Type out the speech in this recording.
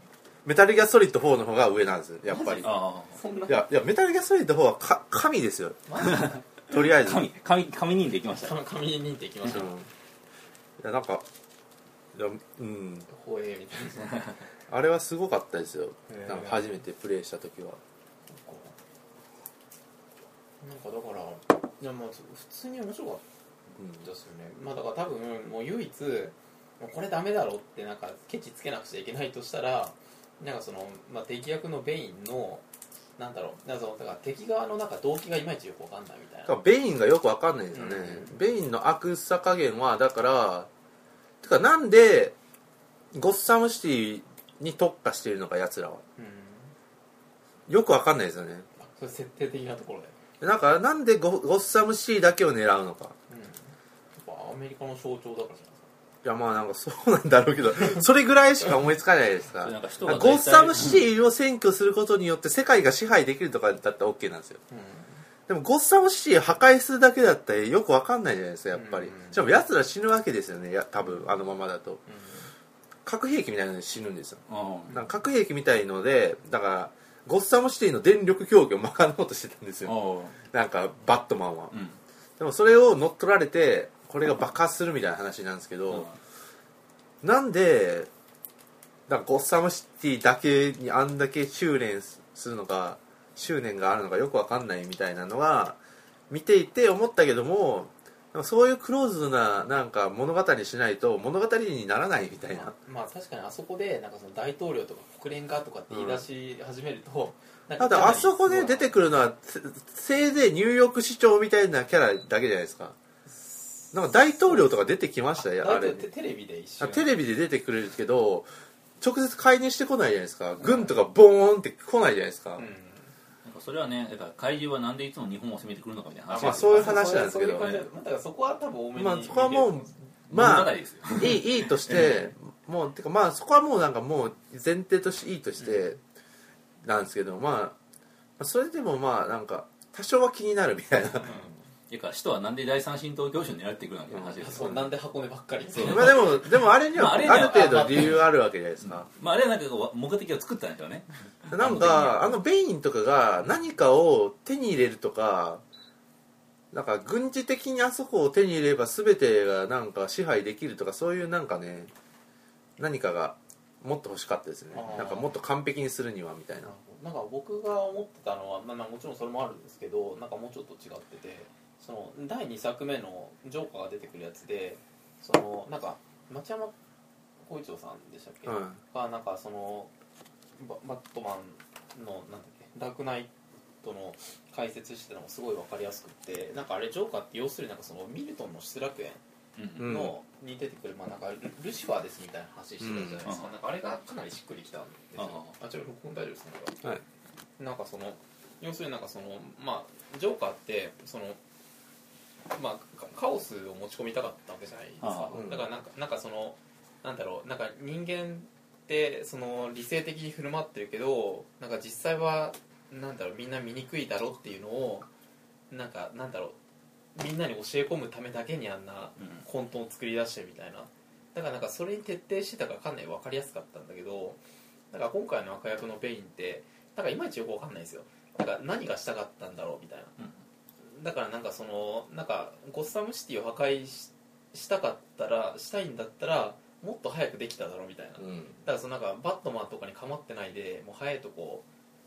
メタルギアソリッド4の方が上なんですやっぱり。いあそんな。やいやメタルギアソリッド4はか神ですよ。とりあえず。あ神神神人できました？ね紙認定いきましょううん。いやなんかいやうん。ほえみたいな。あれはすごかったですよ。なんか初めてプレイした時は。なんかだからいやまあ普通に面白かったですよね。まあだから多分もう唯一もうこれダメだろってなんかケチつけなくちゃいけないとしたらなんかその、まあ、敵役のベインのなんだろうだから敵側のなんか動機がいまいちよくわかんないみたいな。ベインがよくわかんないんですよね、うん。ベインの悪さ加減はだからてかなんでゴッサムシティに特化しているのかやつらは。うん。よくわかんないですよね。あそれ設定的なところで、なんかなんでゴゴッサムシティだけを狙うのか。うん、やっぱアメリカの象徴だからじゃないいやまあなんかそうなんだろうけど それぐらいしか思いつかないですかそれなんか人がゴッサムシティを占拠することによって世界が支配できるとかだったら OK なんですよ。でもゴッサムシティを破壊するだけだったらよくわかんないじゃないですかやっぱり、うんしかも奴ら死ぬわけですよねや多分あのままだと。う核兵器みたいなので死ぬんですよ。うんなんか核兵器みたいのでだからゴッサムシティの電力供給を賄おうとしてたんですよ。おうなんかバットマンは。うん。でもそれを乗っ取られてこれが爆発するみたいな話なんですけど、なんでだからゴッサムシティだけにあんだけ執念するのか執念があるのかよくわかんないみたいなのは見ていて思ったけどもそういうクローズななんか物語にしないと物語にならないみたいな、まあ確かにあそこでなんかその大統領とか国連がとかって言い出し始めると、なんかただあそこで出てくるのはせせいぜいニューヨーク市長みたいなキャラだけじゃないですかなんか大統領とか出てきましたよあれ。テテレビで一緒あテレビで出てくれるけど直接介入してこないじゃないですか。軍とかボーンって来ないじゃないですか、うん。なんかそれはねだから怪獣はなんでいつも日本を攻めてくるのかみたいな話。まあそういう話なんですけど。そういう感じ。でまあだからそこは多分多めにまあそこはもう物まあいいいいとしてもうてかまあそこはもうなんかもう前提としていいとしてなんですけどまあそれでもまあなんか多少は気になるみたいないうか首都はなんで第三神道業種を狙ってくるの話ですよそうなんで箱根ばっかり。そう。まあでもでもあれにはまああれにはある程度理由あるわけじゃないですか。まああれはなんか目的を作ったんでしょうね。なんかあのベインとかが何かを手に入れるとかなんか軍事的にあそこを手に入れれば全てがなんか支配できるとかそういうなんかね何かがもっと欲しかったですね。なんかもっと完璧にするにはみたいな。なんか僕が思ってたのは、まあ、まあもちろんそれもあるんですけどなんかもうちょっと違っててその第2作目のジョーカーが出てくるやつでそのなんか町山浩一郎さんでしたっけ、うん。がなんかそのババットマンのなんだっけ？ダークナイトの解説してたのがすごい分かりやすくってなんかあれジョーカーって要するになんかそのミルトンの失楽園うんうん。の、に出てくる、まあ、なんかルルシファーですみたいな話してたじゃないですか,、うん。なんかあれがかなりしっくりきたんですよあちら録音大丈夫ですね。これはい。なんかその要するになんかそのまあジョーカーってそのまあカカオスを持ち込みたかったわけじゃないですか。うんだからなんかなんかそのなんだろうなんか人間ってその理性的に振る舞ってるけどなんか実際はなんだろうみんな醜いだろっていうのをなんかなんだろうみんなに教え込むためだけにあんなうん。混沌を作り出してみたいな。だからなんかそれに徹底してたからかなり分かりやすかったんだけどだから今回の赤役のベインってなんかいまいちよく分かんないんですよ。なんか何がしたかったんだろうみたいな、だからなんかそのなんかゴッサムシティを破壊ししたかったらしたいんだったらもっと早くできただろうみたいな。だかうんらそのなんかバットマンとかに構ってないでもう早いとこ